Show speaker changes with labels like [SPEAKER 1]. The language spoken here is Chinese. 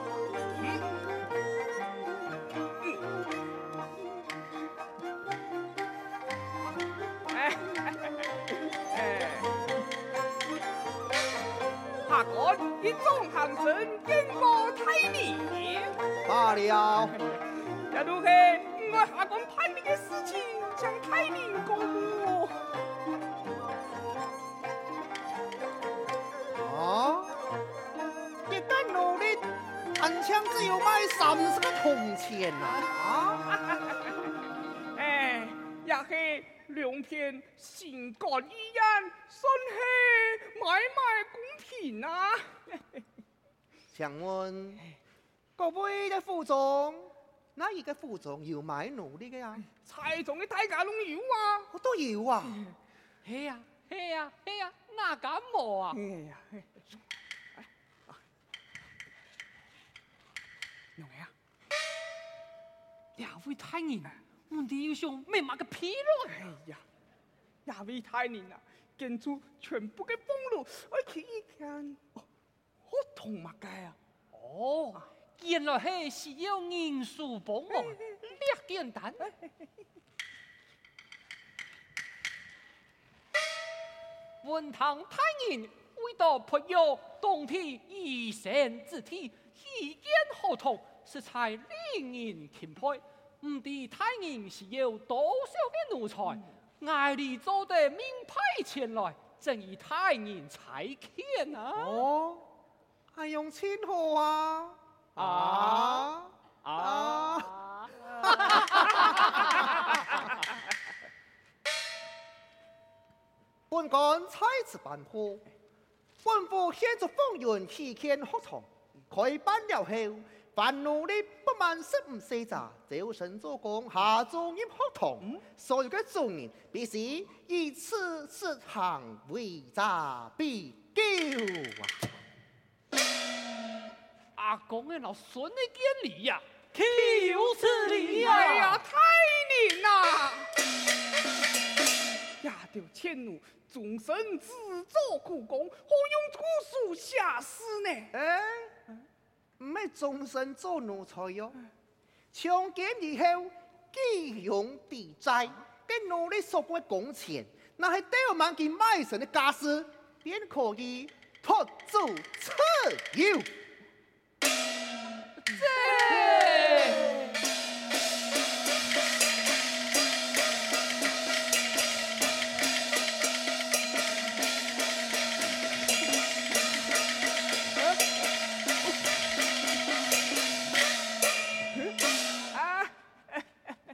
[SPEAKER 1] 下官一众行臣见过太年，
[SPEAKER 2] 罢了。
[SPEAKER 1] 也都是我下官事情向太年公布。
[SPEAKER 2] 啊！一旦努力，单枪只有卖三十个铜钱呐！啊！
[SPEAKER 1] 哎，也是两片心肝一样，算是买卖公平啊！
[SPEAKER 2] 想问各位的副总，哪一个副总有买奴隶的呀？
[SPEAKER 1] 蔡总的大家拢有啊！
[SPEAKER 2] 我都有啊！
[SPEAKER 3] 嘿呀，嘿呀，嘿呀，哪敢无啊？
[SPEAKER 1] 哎呀，嘿弄呀！
[SPEAKER 3] 两位太人，我哋要上咩马个屁
[SPEAKER 1] 哎
[SPEAKER 3] 咯？
[SPEAKER 1] 呀，亚位太年啊，见出全部嘅封路，我去一看，哦，好痛嘛嘅啊！
[SPEAKER 3] 哦，原来系是要人数帮忙，略简单。文堂太人为到培育当地医生之体，医院合同是才令人钦佩。唔知太人是有多少嘅奴才，挨你做的名派前来，正以太人才见啊！
[SPEAKER 2] 哦，系用千号啊！啊啊！本官再次颁布，官府献出丰润期间合同，开办了后，凡努力不满十五岁者，就身做工下中入合同，所有嘅众人必须以此事项为诈必救啊！
[SPEAKER 3] 阿公嘅老孙嘅见礼呀，岂有此理呀！
[SPEAKER 1] 哎呀，太年呐！呀，条千奴终身自作苦工，何用土书下士呢？
[SPEAKER 2] 哎，唔系终身做奴才哟，强奸以后寄用抵债，跟努力所过工钱，那系刁蛮给卖身的家私，便可以托祖持有。